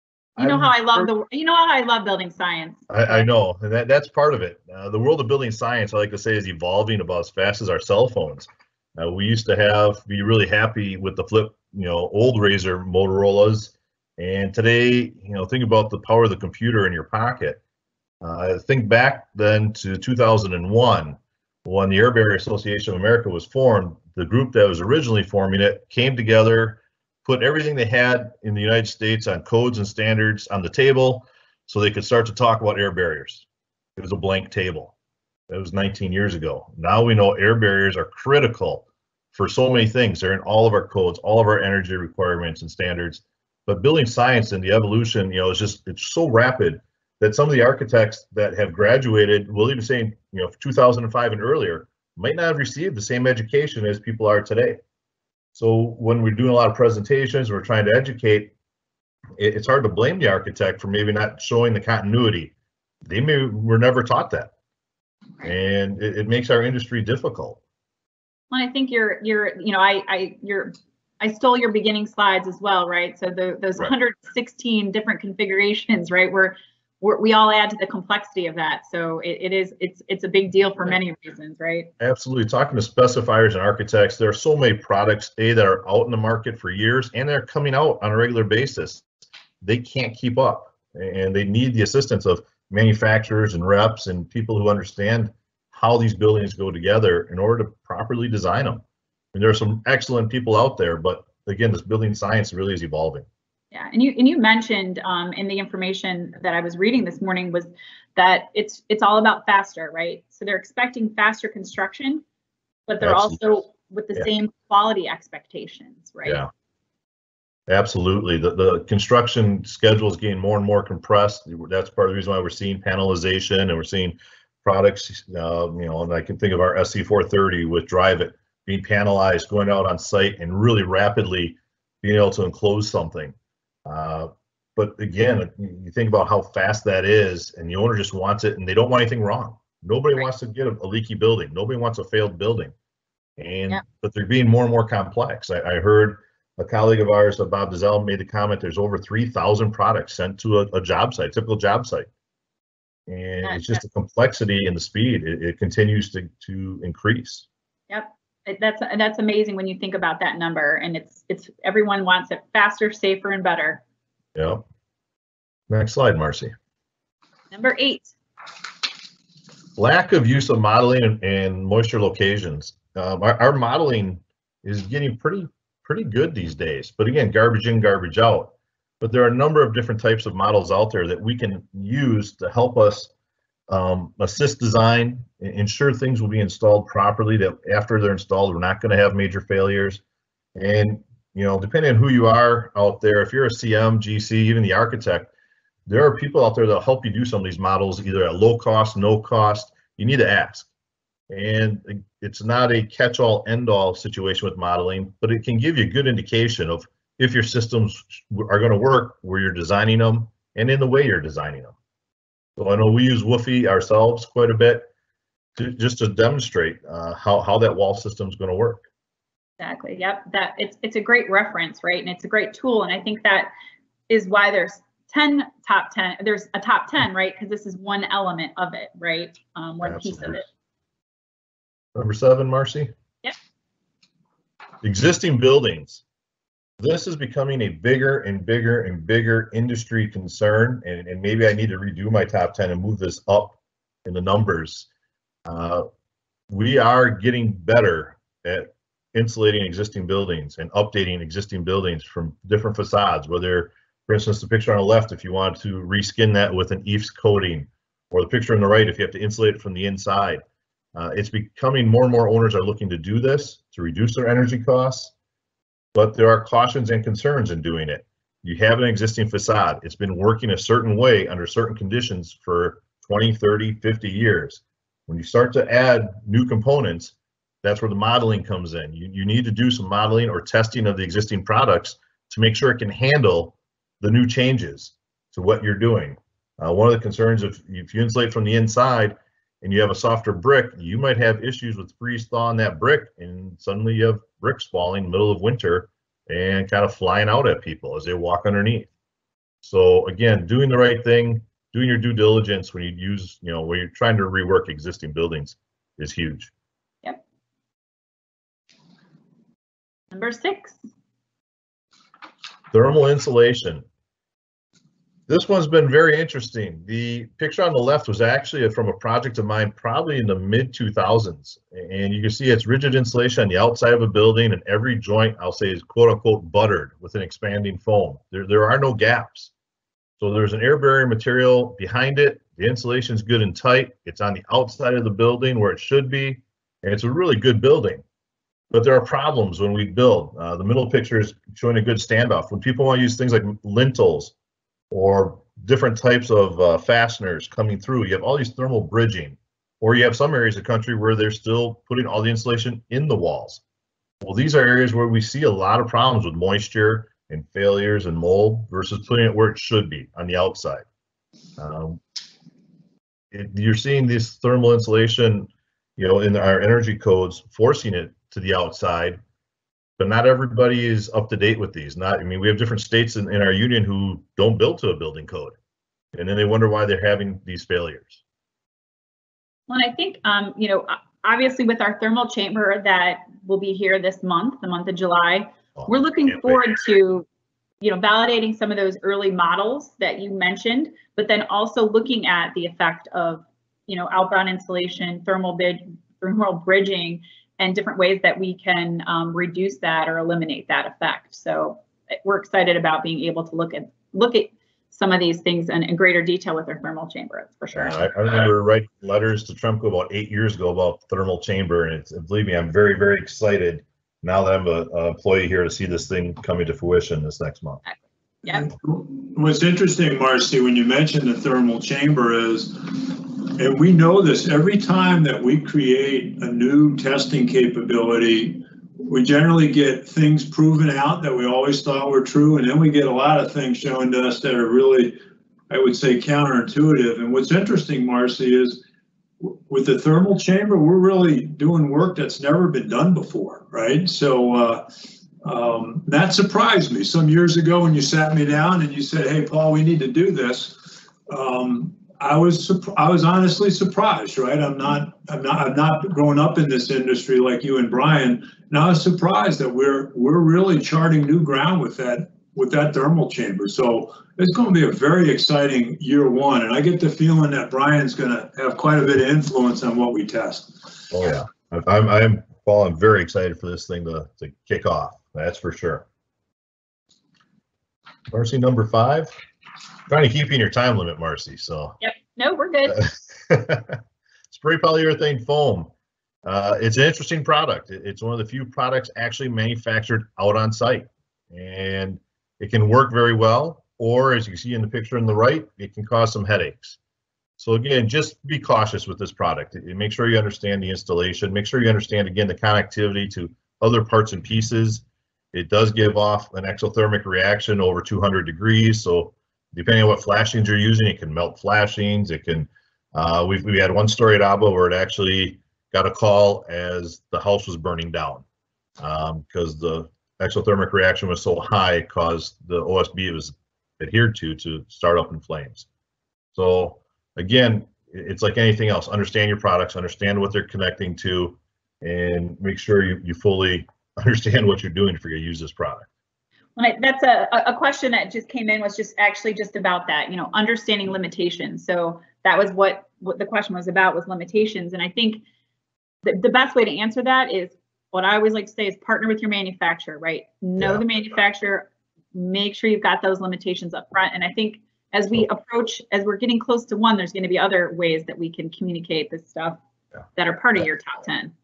you know I'm how I love the, you know how I love building science. I, I know, and that, that's part of it. Uh, the world of building science, I like to say, is evolving about as fast as our cell phones. Uh, we used to have be really happy with the flip, you know, old Razr Motorola's, and today, you know, think about the power of the computer in your pocket. Uh, think back then to 2001 when the Air Barrier Association of America was formed. The group that was originally forming it came together, put everything they had in the United States on codes and standards on the table, so they could start to talk about air barriers. It was a blank table. That was 19 years ago. Now we know air barriers are critical for so many things. They're in all of our codes, all of our energy requirements and standards. But building science and the evolution, you know, is just it's so rapid that some of the architects that have graduated, we'll even say, you know, 2005 and earlier, might not have received the same education as people are today. So when we're doing a lot of presentations, we're trying to educate, it, it's hard to blame the architect for maybe not showing the continuity. They may were never taught that, and it, it makes our industry difficult. Well, I think you're, you're, you know, I, I, you're, I stole your beginning slides as well, right? So the, those Right. 116 different configurations, right? We're, we all add to the complexity of that. So it, it is, it's, it's a big deal for many reasons, right? Absolutely. Talking to specifiers and architects, there are so many products, A, that are out in the market for years and they're coming out on a regular basis. They can't keep up and they need the assistance of manufacturers and reps and people who understand how these buildings go together in order to properly design them. And there are some excellent people out there, but again, this building science really is evolving. Yeah, and you and you mentioned um, in the information that I was reading this morning was that it's it's all about faster, right? So they're expecting faster construction, but they're Absolutely. also with the Yeah. same quality expectations, right? Yeah. Absolutely. The, the construction schedule is getting more and more compressed. That's part of the reason why we're seeing panelization and we're seeing products, uh, you know, and I can think of our SC430 with Dryvit being panelized, going out on site and really rapidly being able to enclose something. Uh, but again, you think about how fast that is and the owner just wants it and they don't want anything wrong. Nobody Right. wants to get a, a leaky building. Nobody wants a failed building. And, Yeah. but they're being more and more complex. I, I heard a colleague of ours, uh, Bob Dazell, made the comment, there's over 3,000 products sent to a, a job site, typical job site. And Yeah, it's just the complexity and the speed, it, it continues to, to increase. Yep. That's that's amazing when you think about that number, and it's it's everyone wants it faster, safer, and better. Yeah. Next slide, Marcy. Number eight. Lack of use of modeling and, and moisture locations. Um, our, our modeling is getting pretty, pretty good these days, but again, garbage in, garbage out. But there are a number of different types of models out there that we can use to help us um, assist design, ensure things will be installed properly, that after they're installed, we're not going to have major failures. And, you know, depending on who you are out there, if you're a CM, GC, even the architect, there are people out there that'll help you do some of these models either at low cost, no cost. You need to ask. And it's not a catch-all, end-all situation with modeling, but it can give you a good indication of if your systems are going to work where you're designing them and in the way you're designing them. So I know we use WUFI ourselves quite a bit to, just to demonstrate uh, how, how that wall system is going to work. Exactly. Yep. That it's it's a great reference, right? And it's a great tool. And I think that is why there's 10 top 10. There's a top 10, right? Because this is one element of it, right? Um, one piece of it. Number seven, Marcy? Yep. Existing buildings. This is becoming a bigger and bigger and bigger industry concern, and, and maybe I need to redo my top 10 and move this up in the numbers. Uh, we are getting better at insulating existing buildings and updating existing buildings from different facades, whether, for instance, the picture on the left, if you want to reskin that with an EIFS coating, or the picture on the right, if you have to insulate it from the inside. Uh, it's becoming more and more owners are looking to do this to reduce their energy costs, but there are cautions and concerns in doing it. You have an existing facade. It's been working a certain way under certain conditions for 20, 30, 50 years. When you start to add new components, that's where the modeling comes in. You, you need to do some modeling or testing of the existing products to make sure it can handle the new changes to what you're doing. Uh, one of the concerns if, if you insulate from the inside and you have a softer brick, you might have issues with freeze thaw on that brick and suddenly you have bricks falling middle of winter and kind of flying out at people as they walk underneath. So again, doing the right thing, doing your due diligence when you use, you know, when you're trying to rework existing buildings is huge. Yep. Number six. Thermal insulation. This one's been very interesting. The picture on the left was actually from a project of mine probably in the mid 2000s. And you can see it's rigid insulation on the outside of a building and every joint, I'll say, is quote unquote buttered with an expanding foam. There, there are no gaps. So there's an air barrier material behind it. The insulation is good and tight. It's on the outside of the building where it should be. And it's a really good building. But there are problems when we build. Uh, the middle picture is showing a good standoff. When people want to use things like lintels or different types of uh, fasteners coming through. You have all these thermal bridging, or you have some areas of the country where they're still putting all the insulation in the walls. Well, these are areas where we see a lot of problems with moisture and failures and mold versus putting it where it should be on the outside. Um, it, you're seeing this thermal insulation, you know, in our energy codes, forcing it to the outside but not everybody is up to date with these. Not, I mean, we have different states in, in our union who don't build to a building code, and then they wonder why they're having these failures. Well, and I think, um, you know, obviously with our thermal chamber that will be here this month, the month of July, Oh, we're looking can't wait. forward to, you know, validating some of those early models that you mentioned, but then also looking at the effect of, you know, outbound insulation, thermal bid, thermal bridging, and different ways that we can um, reduce that or eliminate that effect. So eh, we're excited about being able to look at look at some of these things in, in greater detail with our thermal chamber. That's for sure. I, I remember writing letters to Tremco about eight years ago about thermal chamber, and it's, believe me, I'm very, very excited now that I'm a, a employee here to see this thing coming to fruition this next month. Yeah. What's interesting, Marcy, when you mentioned the thermal chamber is, and we know this, every time that we create a new testing capability, we generally get things proven out that we always thought were true, and then we get a lot of things shown to us that are really, I would say, counterintuitive. And what's interesting, Marcy, is with the thermal chamber, we're really doing work that's never been done before, right? So uh, um, that surprised me. Some years ago, when you sat me down and you said, "Hey, Paul, we need to do this," um, I was I was honestly surprised, right? I'm not I'm not I've not grown up in this industry like you and Brian, and I was surprised that we're we're really charting new ground with that with that thermal chamber. So it's going to be a very exciting year one, and I get the feeling that Brian's going to have quite a bit of influence on what we test. Oh yeah, I'm I'm Paul. I'm very excited for this thing to to kick off. That's for sure. Marcy, number five. Trying to keep you in your time limit, Marcy. So Yep. No, we're good. spray polyurethane foam. Uh, it's an interesting product. It's one of the few products actually manufactured out on site, and it can work very well. Or as you can see in the picture on the right, it can cause some headaches. So again, just be cautious with this product. Make sure you understand the installation. Make sure you understand again the connectivity to other parts and pieces. It does give off an exothermic reaction over 200 degrees. So depending on what flashings you're using, it can melt flashings. It can uh, we've, we had one story at ABAA where it actually got a call as the house was burning down because the exothermic reaction was so high, it caused the OSB it was adhered to to start up in flames. So again, it's like anything else. Understand your products, understand what they're connecting to, and make sure you, you fully understand what you're doing if you're gonna use this product. Well, I- that's a, a a question that just came in was just actually just about that, you know, understanding limitations. So that was what, what the question was about was limitations. And I think the, the best way to answer that is what I always like to say is partner with your manufacturer, right? Know Yeah. the manufacturer, make sure you've got those limitations up front. And I think as we approach, as we're getting close to one, there's going to be other ways that we can communicate this stuff Yeah. that are part of your top 10.